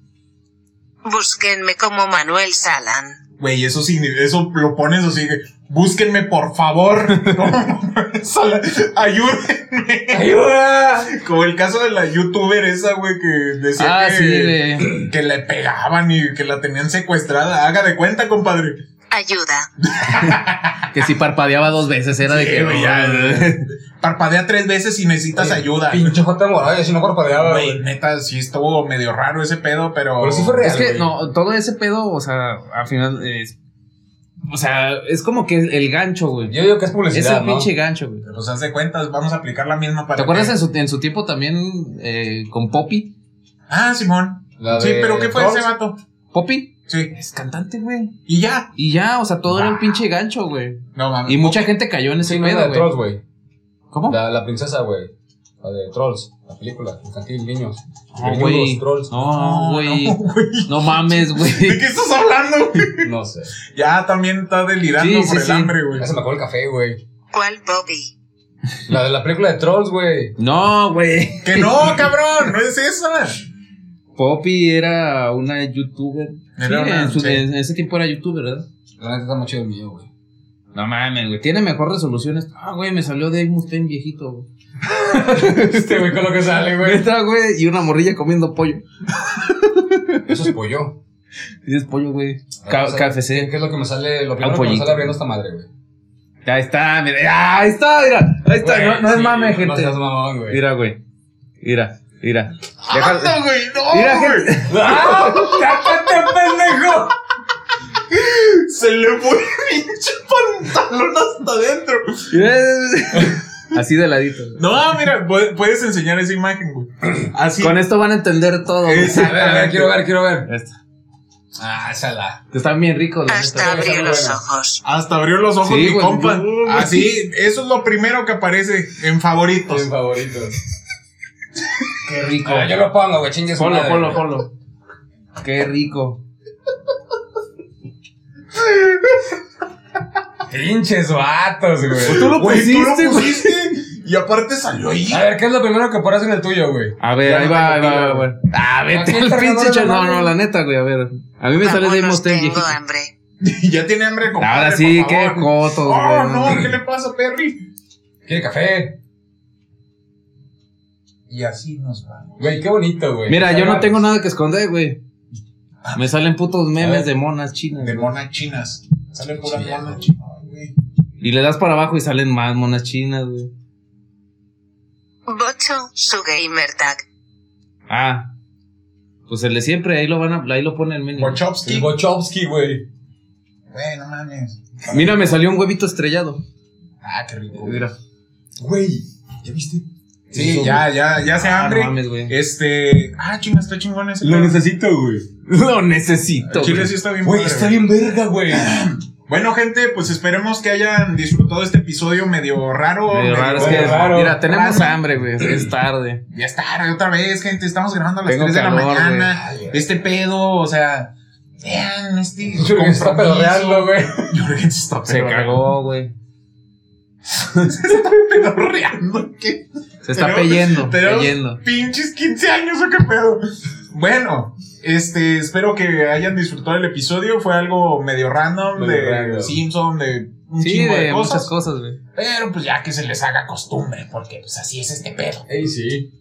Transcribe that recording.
Búsquenme como Manuel Salan. Güey, eso, signi- eso lo pones así que búsquenme por favor. Como- Sala- Ayúdenme. ¡Ayuda! Como el caso de la youtuber esa, güey, que decía Ah, que, sí, güey. que le pegaban y que la tenían secuestrada. Haga de cuenta, compadre. Ayuda. Que si parpadeaba dos veces, era de Sí, que. güey, ya. Parpadea tres veces y necesitas ayuda. Pinche J. Morales, si no parpadeaba, Güey, güey. neta, sí estuvo medio raro ese pedo, pero. Pero sí fue real. Es que güey. no, todo ese pedo, o sea, al final. eh, O sea, es como que el gancho, güey. Yo digo que es Es publicidad, el ¿no? pinche gancho, güey. Pues haz de cuentas, vamos a aplicar la misma para. ¿Te acuerdas que- en su, en su tiempo también eh, con Poppy? Ah, Simón. La Sí, de pero ¿qué fue Trolls. ese vato? ¿Poppy? Sí. Es cantante, güey. Y ya. Y ya, o sea, todo era un pinche gancho, güey. No mames. Y mucha gente cayó en ese Sí, no es la pedo, de güey. Trolls, güey. ¿Cómo? La, la princesa, güey. La de Trolls, la película, infantil, niños. No, Películas, güey. Trolls. No, güey. No, No, mames, ¿De güey. qué estás hablando? güey? No sé. Ya también está delirando Sí, sí, por el sí. hambre, güey. Ya se me acabó el café, güey. ¿Cuál Bobby? La de la película de Trolls, güey. No, güey. Que no, cabrón, no es esa. Poppy era una youtuber. Era Sí, una- en, su- sí. en- en ese tiempo era youtuber, ¿verdad? La neta está más chido el mío, güey. No mames, güey. Tiene mejor resoluciones. Ah, güey, me salió Dave Mustaine viejito, güey. Este güey con lo que sale, güey. Neta, güey. Y una morrilla comiendo pollo. Eso es pollo. Dices pollo, güey. A Ca- ver, KFC. ¿Qué es lo que me sale? Lo primero que me pollito. sale abriendo esta madre, güey. Ahí está, mira. Ah, Ahí está, mira. Ahí está. no Güey, no es sí, mame, No gente. seas mamón, güey. Mira, güey. Mira, mira. Deja- ¡Ah, güey! ¡No! Mira, güey! gente. ¡Ah! ¡Cápate, pendejo! Se le fue el pinche pantalón hasta adentro. Así de ladito. güey. No, mira, pu- puedes enseñar esa imagen, güey. Así. Con esto van a entender todo. güey. Esa- A ver, a ver, quiero ver, quiero ver. Esta. Ah, sala. Que Están bien ricos. ah. la Hasta neta. abrió Pues está los buena. ojos. Hasta abrió los ojos Sí, mi güey, compa. no, güey. Así, eso es lo primero que aparece en favoritos. Mis favoritos. Qué rico. Ah, yo lo pongo, güey, chingue su Ponlo, madre, ponlo, güey. ponlo. Qué rico. Pinches vatos, güey. Pues lo Güey, tú lo pusiste, güey. pusiste y aparte salió ahí. A ver, ¿qué es lo primero que pones en el tuyo, güey? A ver, Ya ahí no va, ahí tengo va, pila, güey. Ah, Aquí vete el el pinche cargador cho- no No, mames. no, la neta, güey. A ver. A mí me sale Dave Vámonos, Mustaine. tengo viejito. hambre. ya tiene hambre, compadre. Ahora sí, por qué favor. cotos, güey. Oh, no, ¿qué le pasa, Perry? ¿Quiere café? Y así nos va. Güey, qué bonito, güey. Mira, yo no Agarras. tengo nada que esconder, güey. Me salen putos memes de monas chinas. De güey. monas chinas. Salen puras Chile, monas güey. chinas. Ay, güey. Y le das para abajo y salen más monas chinas, güey. Bocho, su gamer tag. Ah. Pues el de siempre, ahí lo van a, ahí lo pone el menú. El Wachowski. Bochowski, güey. Güey, no mames. Mira, me salió un huevito estrellado. Ah, qué rico. Mira. Güey, ¿ya viste? Sí, ya, ya, ya se Ah, hambre. no mames, güey. Este. Ah, chinga, está chingón ese. pedo. necesito, güey. Lo necesito. Chile güey. sí está bien Güey, padre, está güey. bien verga, güey. Bueno, gente, pues esperemos que hayan disfrutado este episodio medio raro. Medio raro, es Medio que, raro. mira, tenemos Raro. hambre, güey. Es tarde. Ya es tarde otra vez, gente. Estamos grabando a las Tengo 3 de la calor, mañana. Ay, güey. Este pedo, o sea. Vean, este. Yo creo que se está compromiso. pedorreando, güey. Jürgen se está Se pedorreando. cagó, güey. pedorreando. ¿Qué? Se está Tenemos- peyendo, tenemos peyendo. Pinches 15 años o qué pedo. Bueno, este, espero que hayan disfrutado el episodio. Fue algo medio random Medio de random. Simpson, de un Sí, chingo de, de, muchas cosas. cosas, güey. Pero pues ya que se les haga costumbre, porque pues así es este pedo. Ey, sí.